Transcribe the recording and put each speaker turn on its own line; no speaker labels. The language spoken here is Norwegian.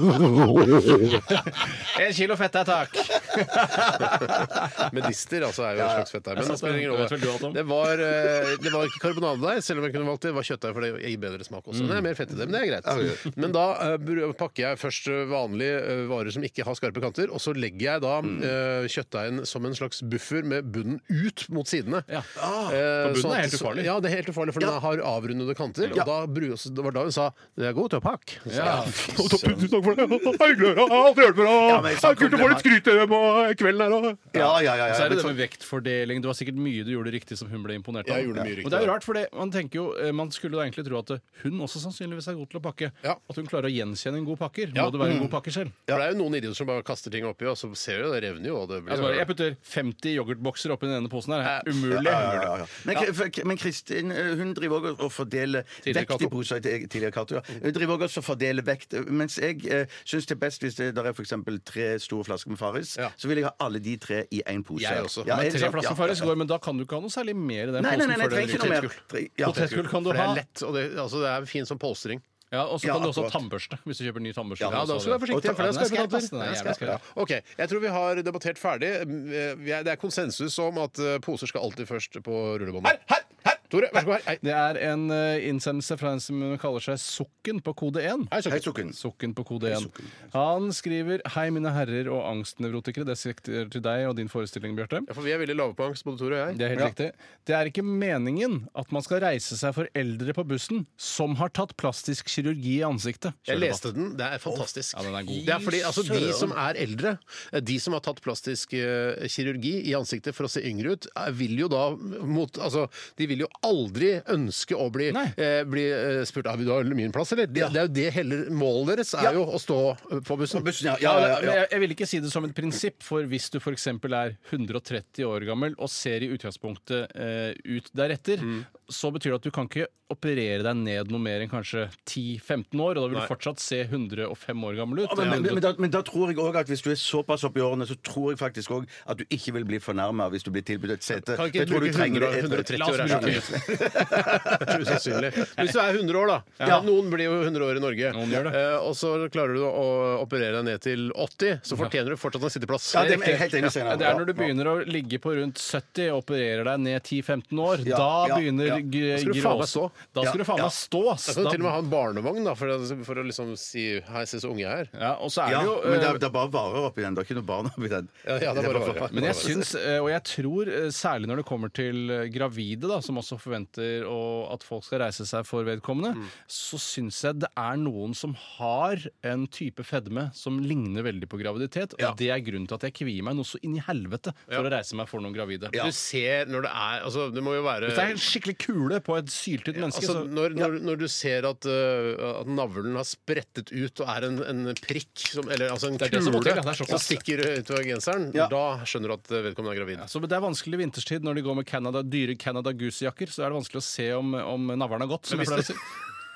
En kilo fettdeig, takk!
Medister altså, er jo en slags fettdeig. Men det spiller ingen
Det vet vel du alt
rolle.
om.
Det var, eh, det var ikke karbonadedeig, selv om jeg kunne valgt det. Det var kjøttdeig, for det gir bedre smak også.
Mm.
Det er mer fett i det, men det er greit. Men da eh, br- pakker jeg først eh, vanlige eh, varer som ikke har skarpe kanter, og så legger jeg da
Mm.
eh, kjøttdeigen som en slags buffer med bunnen ut mot sidene.
Ja.
Eh,
for bunnen
sånn
er
at-
helt ufarlig.
Ja, det er helt ufarlig, for den har avrundede kanter. Og da, bru- det var da hun sa 'det er god til å pakke'. Så
Ja.
jeg, Tusen takk for det! Det er hyggelig å høre. Alt gjør det bra.
Ja, men
Det
sånn
er kult å få litt skryt eh, på kvelden her òg.
Ja, ja, ja, ja.
Så er det det med vektfordeling. Du har sikkert mye du gjorde riktig som hun ble imponert av.
Jeg gjorde mye riktig,
og det er jo
ja.
rart, for det, man tenker jo, eh, man skulle da egentlig tro at eh, hun også sannsynligvis er god til å pakke.
Ja.
At hun klarer å gjenkjenne en god pakker.
Ja.
Må
Mm.
det være en god pakke selv?
For det er jo noen idioter som bare kaster ting oppi, og så ser du det revner jo. Og det blir
Altså, jeg putter 50 yoghurtbokser oppi den ene posen her. Umulig.
Ja, ja, ja. Men, for- men Kristin eh, hun driver også og fordeler
Tidligere
vekt i
Cato.
poser til- tidligere Cato, ja. Hun driver også og fordeler vekt. Mens jeg eh, syns det er best hvis det der er for eksempel tre store flasker med Farris,
Ja.
så vil jeg ha alle de tre i én pose.
Jeg også.
Ja,
Men
er det
tre
sant?
flasker
Ja,
Farris
ja, ja.
går, men da kan du ikke ha noe særlig mer i den
Nei, nei,
posen.
nei, nei,
før det
trenger ikke noe mer.
ryker.
Tre- ja.
Potetgull kan du
For det
ha.
er lett, og det, altså, det er fint som polstring.
Ja, og så
Ja,
kan du også ha
akkurat.
tannbørste hvis du kjøper ny tannbørste.
Ja, da skal du være forsiktig.
Og
For det er
ta- den er
skarpe
skarp, ass. Den
kanter.
er
Den er
jævlig
skarp, ja.
skarp.
OK. Jeg tror vi har Mm, debattert ferdig. Eh, vi er- Det er konsensus om at eh, poser skal alltid først på rullebåndet.
Her, her, her!
Tore, vær så god. Hei.
Det er en eh, innsendelse fra en som kaller seg Sukken på kode 1.
Hei, Sukken.
Hei, Sukken.
Sukken på kode 1. Han skriver Hei, mine herrer og angstnevrotikere. Det sikter til deg og din forestilling, Bjarte.
Ja, for vi er veldig lave på angst, både Tore og jeg.
Det er helt riktig. Det er ikke meningen at man skal reise seg for eldre på bussen som har tatt plastisk kirurgi i ansiktet.
Jeg
Kjør
leste den. Det er fantastisk.
Ja, den er god.
Det er fordi altså, De som er eldre, de som har tatt plastisk eh, kirurgi i ansiktet for å se yngre ut, eh, vil jo da mot Altså, de vil jo aldri ønske å bli,
Nei.
eh, bli eh, spurt Har du ha min plass, eller? Det, det er jo det heller Målet deres er jo å stå eh, på bussen.
Bussen, ja,
Ja,
ja, ja,
men
ja.
Jeg, jeg vil ikke si det som et prinsipp, for hvis du f.eks. er 130 år gammel og ser i utgangspunktet eh, ut deretter,
Mm.
så betyr det at du kan ikke operere deg ned noe mer enn kanskje 10-15 år, og da vil du fortsatt se 105 år gammel ut.
Ja, Men, men,
Eller
men, da, men da tror jeg også at hvis du er såpass oppe i årene, så tror jeg faktisk òg at du ikke vil bli fornærma hvis du blir tilbudt et sete.
Kan ikke
Jeg tror
bruke
du trenger
100,
det-
130
La oss
år er så
bruke-
mye. Usannsynlig. Hvis du er 100 år, da. Noen blir jo 100 år i Norge.
Noen gjør det.
Eh, og så klarer du å operere deg ned til 80, så fortjener du fortsatt en sitteplass.
Ja, det er jeg helt enig
Ja,
senere.
Det er når du begynner å ligge på rundt 70 og opererer deg ned 10-15 år.
Ja,
da
ja,
begynner
ja.
ja.
Da skal du faen meg stå.
Da skal du faen meg stå. ass.
Da kan du til og
Da-
med ha en barnevogn da, for, å- for å liksom si 'hei, se så unge jeg er'.
Ja, og så er
Ja,
det jo
men
eh,
det er, det er bare varer oppi den. Det er ikke noe barn oppi den.
Ja, ja, det er bare varer.
Men jeg syns, eh, og jeg tror eh, særlig når det kommer til eh, gravide, da, som også forventer å, at folk skal reise seg for vedkommende,
Mm.
så syns jeg det er noen som har en type fedme som ligner veldig på graviditet. Og det er grunnen til at jeg kvier meg noe så inn i helvete for å reise meg for noen gravide.
Du ser når det er Altså, det må jo være
Hvis det er en skikkelig kule på et syltynt menneske,
Altså,
så
når, når, når du ser at, uh, at navlen har sprettet ut og er en, en prikk, som, eller altså en
er det som må til, ja.
kule
Det er såpass.
som stikker utover genseren, da skjønner du at øh, vedkommende er gravid.
så det er vanskelig vinterstid når de går med Canada, dyre Canada Goose-jakker. Så er det vanskelig å se om, om navlen har gått. Som jeg pleier å si.
Ja,